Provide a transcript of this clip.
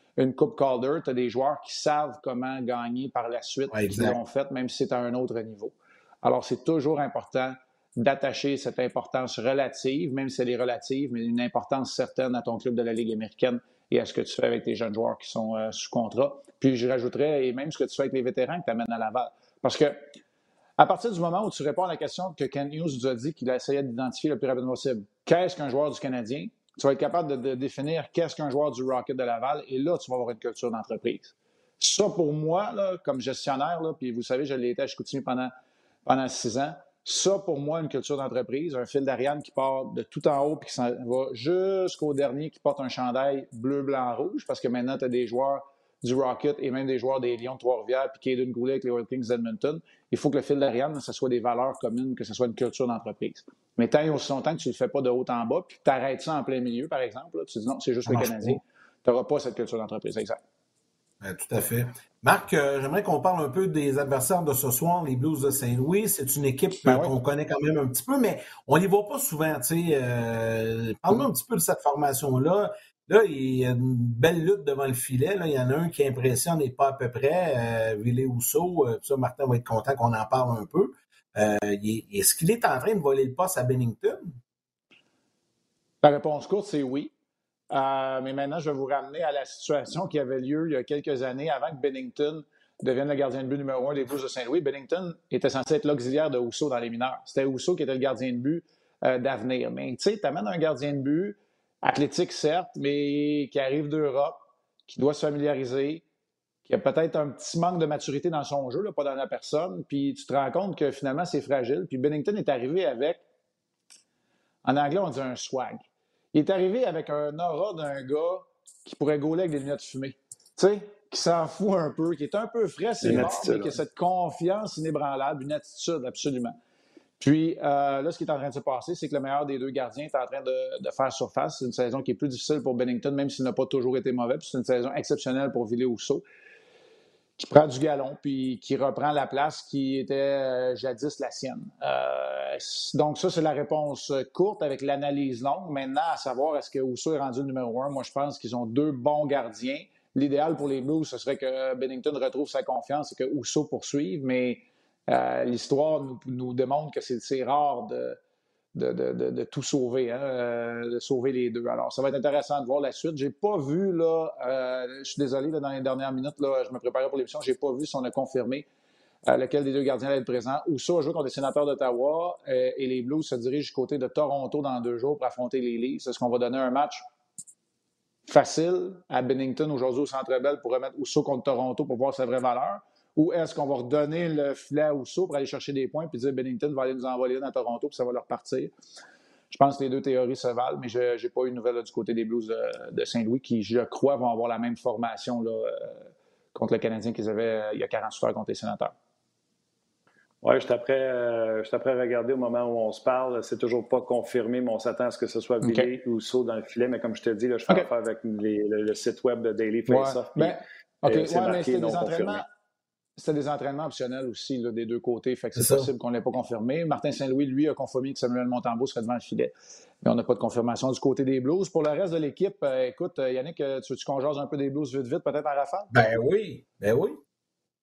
une Coupe Calder, tu as des joueurs qui savent comment gagner par la suite, ouais, qui l'ont fait, même si c'est à un autre niveau. Alors, c'est toujours important d'attacher cette importance relative, même si elle est relative, mais une importance certaine à ton club de la Ligue américaine et à ce que tu fais avec tes jeunes joueurs qui sont euh, sous contrat. Puis je rajouterais, et même ce que tu fais avec les vétérans que tu amènes à Laval. Parce que à partir du moment où tu réponds à la question que Ken Hughes nous a dit qu'il essayait d'identifier le plus rapidement possible, qu'est-ce qu'un joueur du Canadien? tu vas être capable de, définir qu'est-ce qu'un joueur du Rocket de Laval et là, tu vas avoir une culture d'entreprise. Ça, pour moi, là, comme gestionnaire, puis vous savez, je l'ai été à Chicoutimi pendant, pendant six ans, ça, pour moi, une culture d'entreprise, un fil d'Ariane qui part de tout en haut puis qui s'en va jusqu'au dernier qui porte un chandail bleu, blanc, rouge, parce que maintenant, tu as des joueurs du Rocket et même des joueurs des Lions de Trois-Rivières puis Caden Goulet avec les World Kings d'Edmonton. Il faut que le fil d'Ariane, ce soit des valeurs communes, que ce soit une culture d'entreprise. Mais tant et aussi longtemps que tu ne le fais pas de haut en bas, puis tu arrêtes ça en plein milieu, par exemple, tu dis non, c'est juste les Canadiens, tu n'auras pas cette culture d'entreprise. Exact. Tout à fait. Marc, euh, j'aimerais qu'on parle un peu des adversaires de ce soir, les Blues de Saint-Louis. C'est une équipe ben qu'on connaît quand même un petit peu, mais on ne les voit pas souvent. Euh, Parle-nous un petit peu de cette formation-là. Là, il y a une belle lutte devant le filet. Là. Il y en a un qui impressionne et pas à peu près. Euh, Ville Housseau, euh, ça, Martin va être content qu'on en parle un peu. Euh, est-ce qu'il est en train de voler le poste à Bennington? La réponse courte, c'est oui. Euh, mais maintenant, je vais vous ramener à la situation qui avait lieu il y a quelques années avant que Bennington devienne le gardien de but numéro un des Blues de Saint-Louis. Bennington était censé être l'auxiliaire de Housseau dans les mineurs. C'était Housseau qui était le gardien de but d'avenir. Mais tu sais, tu amènes un gardien de but athlétique, certes, mais qui arrive d'Europe, qui doit se familiariser, qui a peut-être un petit manque de maturité dans son jeu, pas dans la personne, puis tu te rends compte que finalement, c'est fragile. Puis Bennington est arrivé avec, en anglais, on dit un swag. Il est arrivé avec un aura d'un gars qui pourrait gauler avec des lunettes fumées. Tu sais, qui s'en fout un peu, qui est un peu frais, c'est mort, mais qui a cette confiance inébranlable, une attitude, absolument. Puis euh, là, ce qui est en train de se passer, c'est que le meilleur des deux gardiens est en train de, faire surface. C'est une saison qui est plus difficile pour Bennington, même s'il n'a pas toujours été mauvais. Puis c'est une saison exceptionnelle pour Ville Housseau, qui prend du galon, puis qui reprend la place qui était euh, jadis la sienne. Euh, donc ça, c'est la réponse courte avec l'analyse longue. Maintenant, à savoir, est-ce que Housseau est rendu numéro un? Moi, je pense qu'ils ont deux bons gardiens. L'idéal pour les Blues, ce serait que Bennington retrouve sa confiance et que Housseau poursuive, mais euh, l'histoire nous, démontre que c'est rare de, de, tout sauver, hein, euh, de sauver les deux. Alors, ça va être intéressant de voir la suite. J'ai pas vu, là, euh, je suis désolé, dans les dernières minutes, là, je me préparais pour l'émission, j'ai pas vu si on a confirmé lequel des deux gardiens allait être présent. Housseau a joué contre les sénateurs d'Ottawa et les Blues se dirigent du côté de Toronto dans deux jours pour affronter les Leafs. Est-ce qu'on va donner un match facile à Bennington aujourd'hui au Centre Bell pour remettre Housseau contre Toronto pour voir sa vraie valeur? Ou est-ce qu'on va redonner le filet à Housseau pour aller chercher des points puis dire Bennington va aller nous envoyer dans Toronto puis ça va leur partir? Je pense que les deux théories se valent, mais je n'ai pas eu de nouvelles du côté des Blues de, Saint-Louis qui, je crois, vont avoir la même formation là, euh, contre le Canadien qu'ils avaient euh, il y a 48 heures contre les Sénateurs. Oui, je suis euh, après regarder au moment où on se parle. C'est toujours pas confirmé, mais on s'attend à ce que ce soit Billy ou Saut dans le filet. Mais comme je te dis, là, je fais affaire avec le, site web de Daily Faceoff. Ouais. Ben, ouais, c'était des entraînements. C'était des entraînements optionnels aussi là, des deux côtés. Fait que c'est possible qu'on ne l'ait pas confirmé. Martin Saint-Louis, lui, a confirmé que Samuel Montembeau serait devant le filet. Mais on n'a pas de confirmation du côté des Blues. Pour le reste de l'équipe, euh, écoute, euh, Yannick, tu veux-tu qu'on jase un peu des Blues vite vite, peut-être en rafale? Ben oui, ben oui.